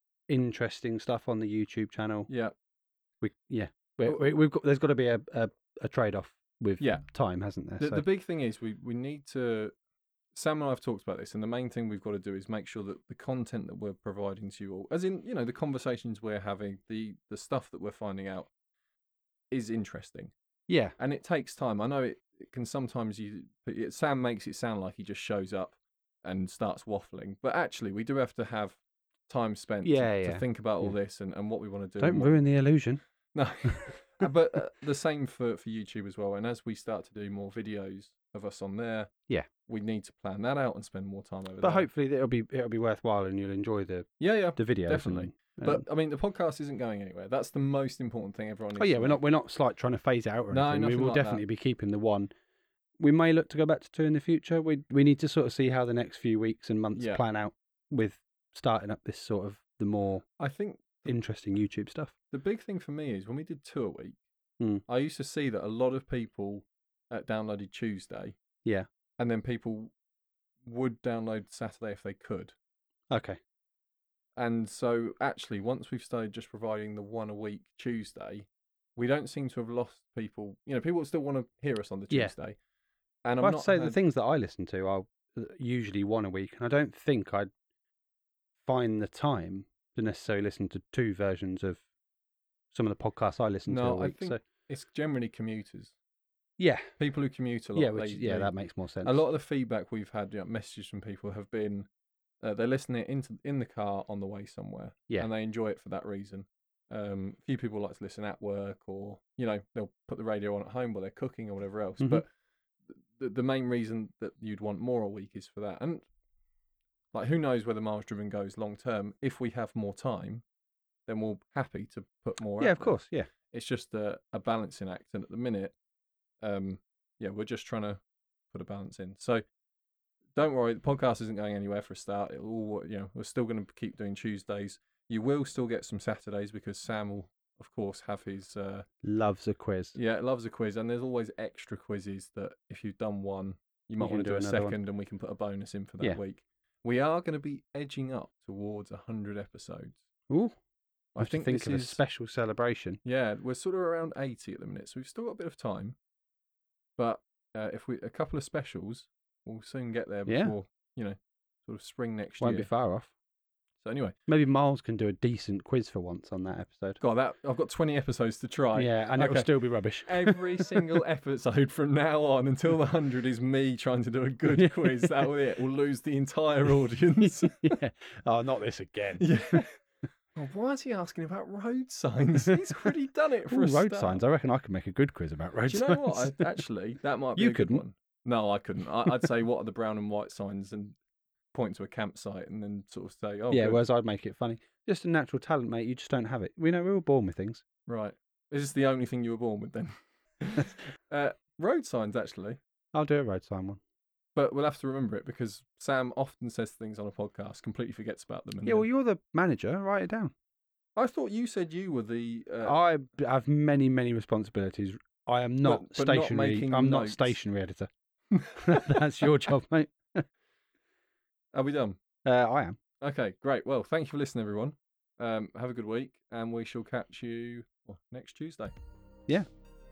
interesting stuff on the YouTube channel. Yeah, We yeah, we, Oh. we, we've got there's got to be a, a, a trade off with Yeah. time, hasn't there? the, so, the big thing is we, we need to sam and i've talked about this and the main thing we've got to do is make sure that the content that we're providing to you all as in you know the conversations we're having the the stuff that we're finding out is interesting yeah, and it takes time i know it, it can sometimes you but it, sam makes it sound like he just shows up and starts waffling but actually we do have to have time spent to- Yeah, to, yeah. think about all Yeah. this and, and what we want to do don't and what- ruin the illusion. no, Uh, but uh, the same for for YouTube as well. And as we start to do more videos of us on there, Yeah. we need to plan that out and spend more time over there. But hopefully it'll be it'll be worthwhile and you'll enjoy the yeah, yeah, the videos. Definitely. and- But and- I mean, the podcast isn't going anywhere. That's the most important thing. Everyone. um oh needs yeah, to we're know. not we're not like trying to phase out or No, anything. we nothing will like that. definitely be keeping the one. We may look to go back to two in the future. We we need to sort of see how the next few weeks and months Yeah. plan out with starting up this sort of the more I think interesting YouTube stuff. the big thing for me is when we did two a week. Hmm. I used to see that a lot of people uh, downloaded Tuesday. Yeah. And then people would download Saturday if they could. Okay. And so, actually, once we've started just providing the one a week Tuesday, we don't seem to have lost people. You know, people still want to hear us on the Yeah. Tuesday. And I'm Well, I have not to say the heard- things that I listen to are uh, usually one a week, and I don't think I'd find the time to necessarily listen to two versions of some of the podcasts I listen to a No, I week. think- so It's generally commuters, yeah, people who commute a lot. yeah, which, they- yeah, they- that makes more sense. a lot of the feedback we've had, you know, messages from people have been uh, they're listening into in the car on the way somewhere, Yeah. and they enjoy it for that reason. Um, few people like to listen at work, or you know, they'll put the radio on at home while they're cooking or whatever else. Mhm. But the, the main reason that you'd want more a week is for that, and like who knows where the miles driven goes long term. If we have more time, then we'll happy to put more. yeah, out of there course, yeah, it's just a, a balancing act and at the minute um yeah we're just trying to put a balance in so don't worry the podcast isn't going anywhere for a start it'll all you know we're still going to keep doing tuesdays you will still get some saturdays because sam will of course have his uh loves a quiz. yeah loves a quiz and there's always extra quizzes that if you've done one you might can want to do do, a another second one. and we can put a bonus in for that Yeah. week we are going to be edging up towards 100 episodes Ooh, i think think this of a is special celebration. yeah, we're sort of around 80 at the minute, so we've still got a bit of time. But uh, if we a couple of specials, we'll soon get there Yeah. before you know, sort of spring next Won't year. be far off. so anyway, Maybe Miles can do a decent quiz for once on that episode. God, that I've got 20 episodes to try. Yeah, and it'll Okay. still be rubbish. Every single episode from now on until the hundred is me trying to do a Yeah. good quiz. That will be it. We'll lose the entire audience. yeah. Oh, not this again. yeah. Well, why is he asking about road signs? He's already done it for Ooh, a road start. signs. I reckon I could make a good quiz about road Do you signs. know what? I, actually, that might be You a good couldn't. one. No, I couldn't. I, I'd say what are the brown and white signs and point to a campsite and then sort of say, oh, yeah, good. whereas I'd make it funny. Just a natural talent, mate. You just don't have it. We know we're all born with things. right. Is this the only thing you were born with then? uh, road signs, actually. I'll do a road sign one. But we'll have to remember it because Sam often says things on a podcast, completely forgets about them. And Yeah, then- well, you're the manager. Write it down. I thought you said you were the. Uh, I b- have many, many responsibilities. I am not but not stationary. making I'm not notes. stationary editor. That's your job, mate. Are we done? Uh, I am. Okay, great. Well, thank you for listening, everyone. Um, have a good week, and we shall catch you well, next Tuesday.